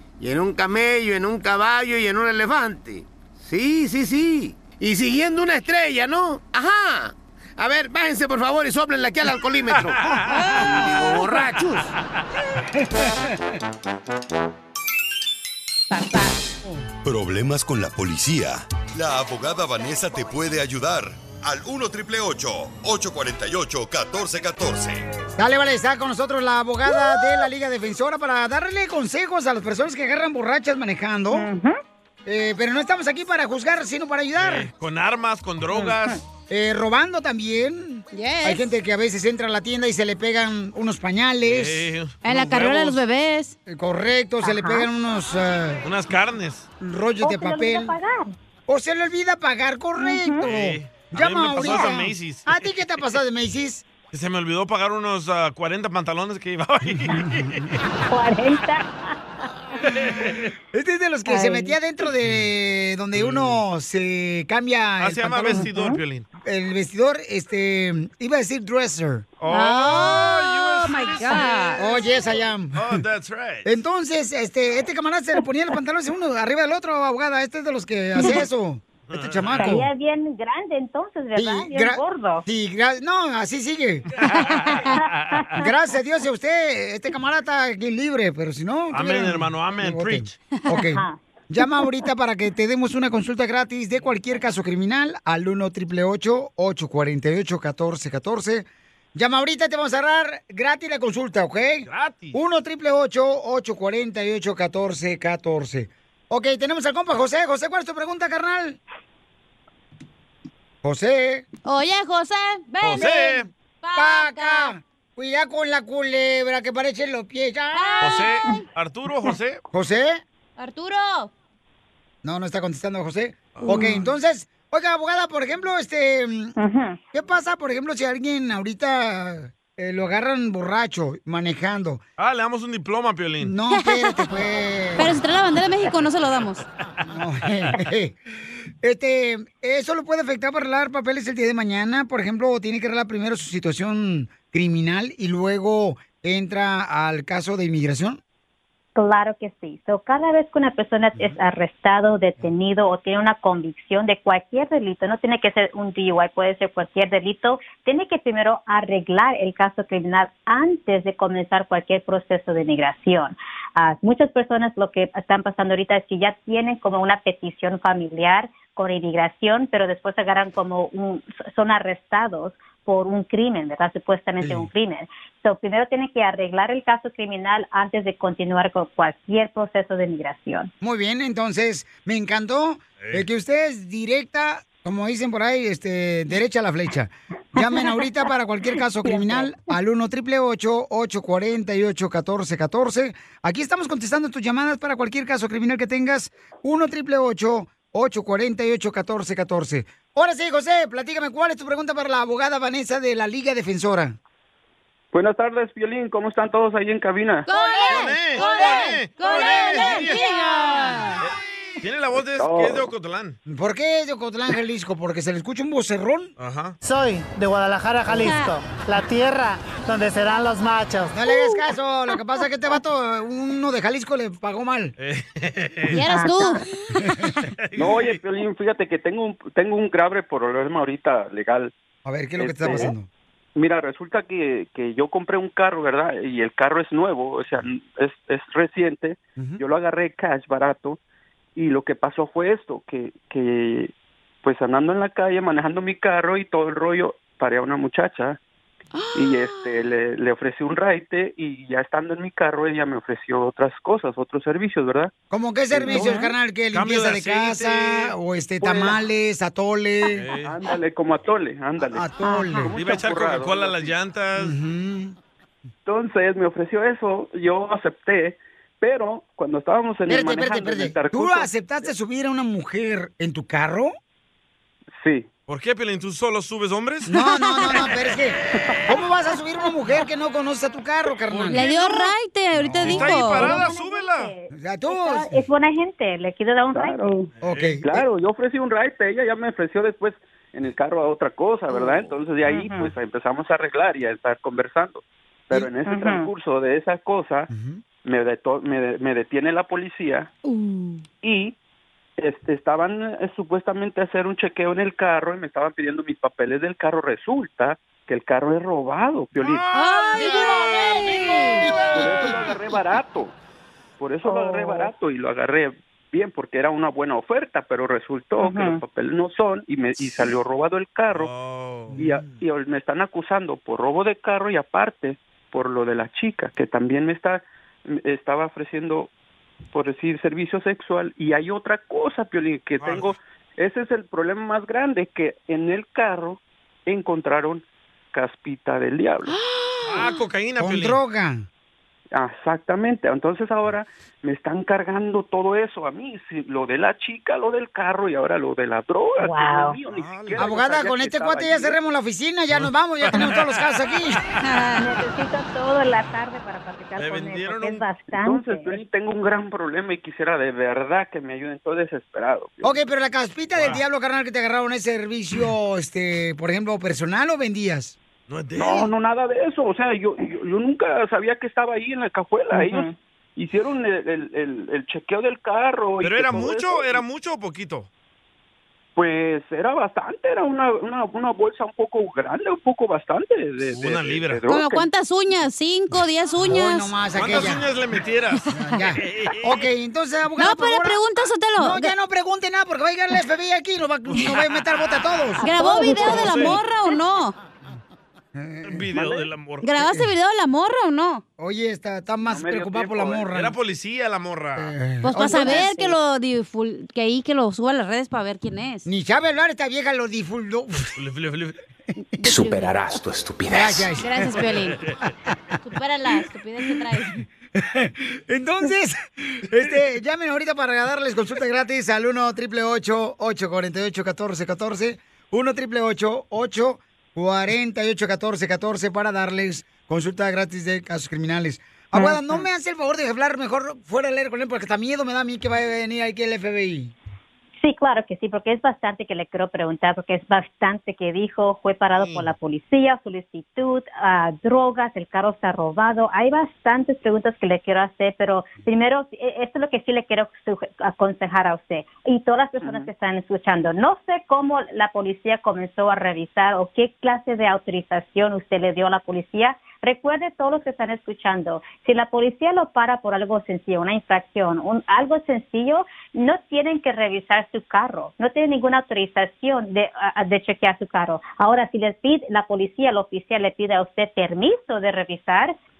Y en un camello, en un caballo y en un elefante. Sí, sí, sí. Y siguiendo una estrella, ¿no? Ajá. A ver, bájense por favor y soplenle aquí al alcoholímetro. Digo, borrachos. Problemas con la policía. La abogada Vanessa te puede ayudar. Al 1 triple 848 1414. Dale, vale, está con nosotros la abogada de la Liga Defensora para darle consejos a las personas que agarran borrachas manejando. Eh, pero no estamos aquí para juzgar, sino para ayudar. Con armas, con Eh, drogas. Eh, robando también. Hay gente que a veces entra a la tienda y se le pegan unos pañales. Eh, Eh, En la carriola de los bebés. Correcto, se le Ajá. pegan unos... eh, Unas carnes. rollos de papel. O se le olvida pagar, correcto. Eh, a Llama mí me pasó ahorita. eso en Macy's. ¿A ti qué te ha pasado de Macy's? Se me olvidó pagar unos ah, 40 pantalones que llevaba ahí. 40. Este es de los que se Ay. metía dentro de donde uno se cambia. Mm. Ah, el se llama pantalón. vestidor, Piolín. El vestidor, este, iba a decir dresser. Oh, Ah. you were my God. Oh, yes, I am. Oh, that's right. Entonces, este, este camarada se le ponía los pantalones uno arriba del otro, abogada. Este es de los que hace eso. Este chamaco. Estaría bien grande entonces, ¿verdad? Sí, bien gra- gordo. sí, gra- no, así sigue. Gracias a Dios y a usted, este camarada está aquí libre, pero si no... Amén, tuviera- hermano, amén, Ok. preach. Ok. Ajá. Llama ahorita para que te demos una consulta gratis de cualquier caso criminal al 1 888 848 1414 Llama ahorita, te vamos a dar gratis la consulta, ¿ok? Gratis. 1 888 848 1414 Ok, tenemos al compa José. José, ¿cuál es tu pregunta, carnal? José. Oye, José, ven. José. ven. Paca. Cuidado con la culebra que parecen los pies. José, Arturo, José. ¿José? Arturo. No, no está contestando José. Ok, entonces, oiga, abogada, por ejemplo, este, ¿qué pasa, por ejemplo, si alguien ahorita eh, lo agarran borracho manejando? Ah, le damos un diploma, Piolín. No, espérate, pues. Pero si trae la bandera de México, no se lo damos. Este, eso lo puede afectar para arreglar papeles el día de mañana. Por ejemplo, tiene que arreglar primero su situación criminal y luego entra al caso de inmigración. Claro que sí. So, cada vez que una persona es arrestado, detenido o tiene una convicción de cualquier delito, no tiene que ser un DUI, puede ser cualquier delito, tiene que primero arreglar el caso criminal antes de comenzar cualquier proceso de migración. Ah, muchas personas lo que están pasando ahorita es que ya tienen como una petición familiar con inmigración, pero después agarran como un- son arrestados por un crimen, ¿verdad? Supuestamente un crimen. So, primero tienen que arreglar el caso criminal antes de continuar con cualquier proceso de migración. Muy bien, entonces me encantó eh, que usted es directa, como dicen por ahí, este, derecha a la flecha. Llamen ahorita para cualquier caso criminal al 1 888 848 1414 Aquí estamos contestando tus llamadas para cualquier caso criminal que tengas. 1 888 848 1414 Ahora sí, José, platícame cuál es tu pregunta para la abogada Vanessa de la Liga Defensora. Buenas tardes, Piolín. ¿Cómo están todos ahí en cabina? Tiene la voz de, No. que es de Ocotlán. ¿Por qué es de Ocotlán, Jalisco? ¿Porque se le escucha un vocerrón? Ajá. Soy de Guadalajara, Jalisco, la tierra donde serán los machos. Uh. No le hagas caso, lo que pasa es que este vato, uno de Jalisco le pagó mal. Y eras tú. No, oye, Piolín, fíjate que tengo un, tengo un grave problema ahorita legal. A ver, ¿qué es lo que te está Este, pasando? Mira, resulta que, que yo compré un carro, ¿verdad? Y el carro es nuevo, o sea, es, es reciente. Yo lo agarré cash barato Y lo que pasó fue esto, que, que pues andando en la calle, manejando mi carro y todo el rollo, paré a una muchacha y este le, le ofrecí un raite y ya estando en mi carro ella me ofreció otras cosas, otros servicios, ¿verdad? ¿Cómo qué servicios, carnal? ¿Qué Cambio limpieza de de, aceite. casa? ¿O este Pues, tamales, atole? Ah, Ándale, como atole, ándale. Atole. Como un Iba a echar champurrado, Coca-Cola a ¿no? las llantas. Entonces me ofreció eso, yo acepté, pero cuando estábamos en el Espérate, espérate, manejando en el espérate. ¿Tú Tarcuco- aceptaste subir a una mujer en tu carro? Sí. ¿Por qué, Pelín? ¿Tú solo subes hombres? No, no, no, no, pero es que, ¿cómo vas a subir a una mujer que no conoce a tu carro, carnal? Le dio raite, ahorita dijo. Está ahí parada, súbela. tú. Es buena gente, le quiero dar un Claro. eh, Claro, yo ofrecí un ride, ella ya me ofreció después en el carro a otra cosa, Oh, ¿verdad? Entonces de ahí Ujú. pues empezamos a arreglar y a estar conversando. Pero en ese Ujú. transcurso de esa cosa me, deto- me, de- me detiene la policía y este, estaban eh, supuestamente a hacer un chequeo en el carro y me estaban pidiendo mis papeles del carro. Resulta que el carro es robado, Piolín. ¡Ay, Por eso lo agarré barato. Por eso lo agarré barato y lo agarré bien porque era una buena oferta, pero resultó que Ujú. los papeles no son y me y salió robado el carro y, a- y ahor- me están acusando por robo de carro y aparte por lo de la chica que también me está me estaba ofreciendo por decir servicio sexual y hay otra cosa, Piolín, que tengo ese es el problema más grande que en el carro encontraron caspita del diablo. Ah, cocaína, Con Pelín. droga. Exactamente. Entonces ahora me están cargando todo eso a mí, sí, lo de la chica, lo del carro y ahora lo de la droga. Wow. pues, Dios mío, ni siquiera yo Abogada, sabía con que este estaba cuate ya ahí. cerremos la oficina, ya nos vamos, ya tenemos todos los casos aquí. Necesito toda la tarde para platicar Le con él, vendieron porque es un- bastante. Entonces, Piolín, tengo un gran problema y quisiera de verdad que me ayuden. Estoy desesperado. Piolín. Ok, pero la caspita del diablo, carnal, que te agarraron ese servicio, este, por ejemplo, personal o vendías? No es No, no, nada de eso. O sea, yo, yo, yo nunca sabía que estaba ahí en la cajuela. Ellos hicieron el, el- el- el chequeo del carro. y ¿Pero que era todo mucho? eso- ¿Era mucho o poquito? Pues era bastante, era una, una, una bolsa un poco grande, un poco bastante. De, una libra. ¿Como cuántas uñas? ¿Cinco, diez uñas? no más, ¿Cuántas aquella. uñas le metieras? Ya. Ok, entonces, abogado. No, pero pregunta, ah, Sotelo. No, ya no pregunte nada porque va a llegar el FBI aquí y nos va, nos va a meter bota a todos. ¿Grabó video de la morra o no? Video del amor. ¿Grabaste video de la morra o no? Oye, está, está más me dio preocupada por la tiempo, eh. morra. Eh, Era policía la morra. Pues para saber que lo difu- que ahí que lo suba a las redes para ver quién es. Ni sabe hablar esta vieja, lo difundió. Superarás tu estupidez. Gracias. Gracias, Piolín. Supera la estupidez que traes. Entonces, este, llamen ahorita para darles consulta gratis al 1 triple 848 1414 1 triple 848 1414 para darles consulta gratis de casos criminales. Aguada, no me hace el favor de hablar mejor fuera del aire con él porque hasta miedo me da a mí que vaya a venir aquí el FBI. Sí, claro que sí, porque es bastante que le quiero preguntar, porque es bastante que dijo, fue parado por la policía, solicitud, ah, drogas, el carro está robado. Hay bastantes preguntas que le quiero hacer, pero primero, eh, esto es lo que sí le quiero suge- aconsejar a usted y todas las personas que están escuchando. No sé cómo la policía comenzó a revisar o qué clase de autorización usted le dio a la policía, Recuerde todos los que están escuchando, si la policía lo para por algo sencillo, una infracción, un- algo sencillo, no tienen que revisar su carro, no tienen ninguna autorización de, a- a- de chequear su carro. Ahora, si les pide, la policía, el oficial le pide a usted permiso de revisar,